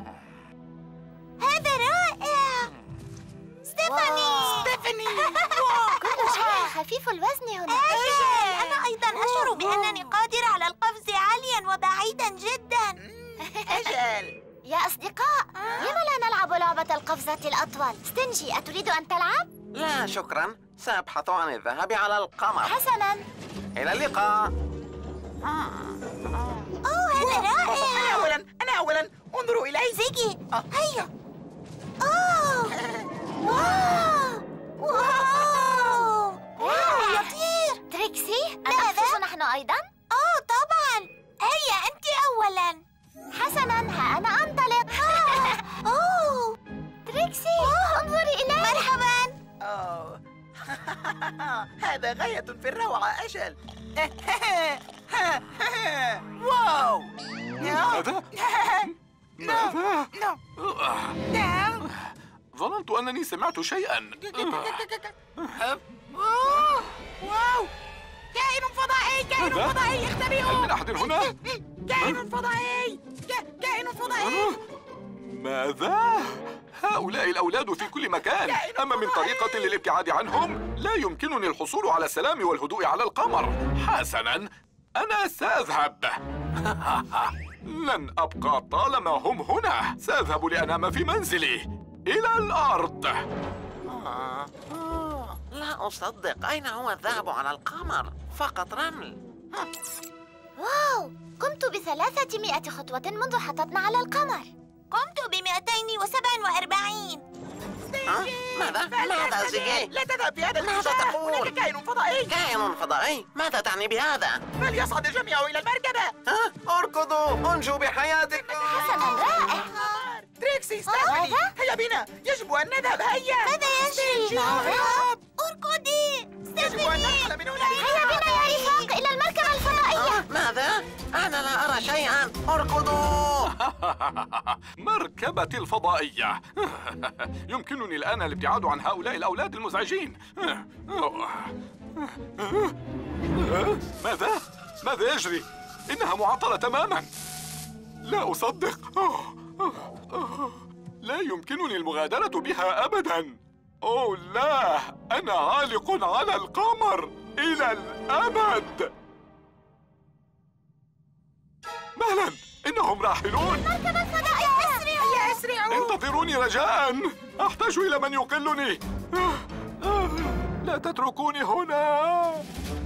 هذا رائع. ستيفاني. ستيفاني. شيء خفيف الوزن هنا. أجل أنا أيضا أشعر بأنني قادرة على القفز عاليا وبعيدا جدا. أجل. يا أصدقاء لم لا نلعب لعبة القفزة الأطول؟ ستنجي أتريد أن تلعب؟ لا شكرا. سأبحث عن الذهاب على القمر. حسناً. إلى اللقاء. أوه هذا رائع. أنا أولا أنا أولا. انظروا إلي. زيجي آه. هيا. أوه. واو. واو. واو يطير. تريكسي ماذا؟ أنقفز نحن أيضا؟ أوه طبعا. هيا أنت أولا. حسنا ها أنا أنطلق. أوه. تريكسي انظري إلي. مرحبا. أوه. هذا غاية في الروعة أجل. واو. ماذا؟ ماذا؟ نعم. ظننت أنني سمعت شيئا. أوه. واو! كائن فضائي! كائن ماذا؟ فضائي! هل اختبئوا من أحد هنا؟ كائن فضائي! كائن فضائي! ماذا؟ هؤلاء الأولاد في كل مكان! أما من طريقة للابتعاد عنهم لا يمكنني الحصول على السلام والهدوء على القمر. حسنا أنا سأذهب. لن أبقى طالما هم هنا. سأذهب لأنام في منزلي. إلى الأرض. آه. لا أصدق. أين هو الذهب على القمر؟ فقط رمل. واو! قمت بثلاثة خطوة منذ حطتنا على القمر. قمت بمئتين وسبع وأربعين. آه. ماذا؟ ماذا زيجي؟ لا تذهب في هذا ماذا الاتجاه تقول؟ هناك كائن فضائي. كائن فضائي؟ ماذا تعني بهذا؟ فليصعد الجميع إلى المركبة. ها؟ أركضوا. أنجوا بحياتكم. حسنا رائع. تريكسي ماذا؟ هيا بنا. يجب أن نذهب. هيا. ماذا يجري؟ هنا. هيا بنا يا رفاق إلى المركبة الفضائية. آه. ماذا؟ أنا لا أرى شيئا. اركضوا! مركبة الفضائية. يمكنني الآن الابتعاد عن هؤلاء الأولاد المزعجين. ماذا؟ ماذا يجري؟ إنها معطلة تماما. لا أصدق. لا يمكنني المغادرة بها أبدا. أوه لا أنا عالق على القمر. إلى الأبد. مهلا إنهم راحلون. هيا أسرعوا. انتظروني رجاء. أحتاج إلى من يقلني. لا تتركوني هنا.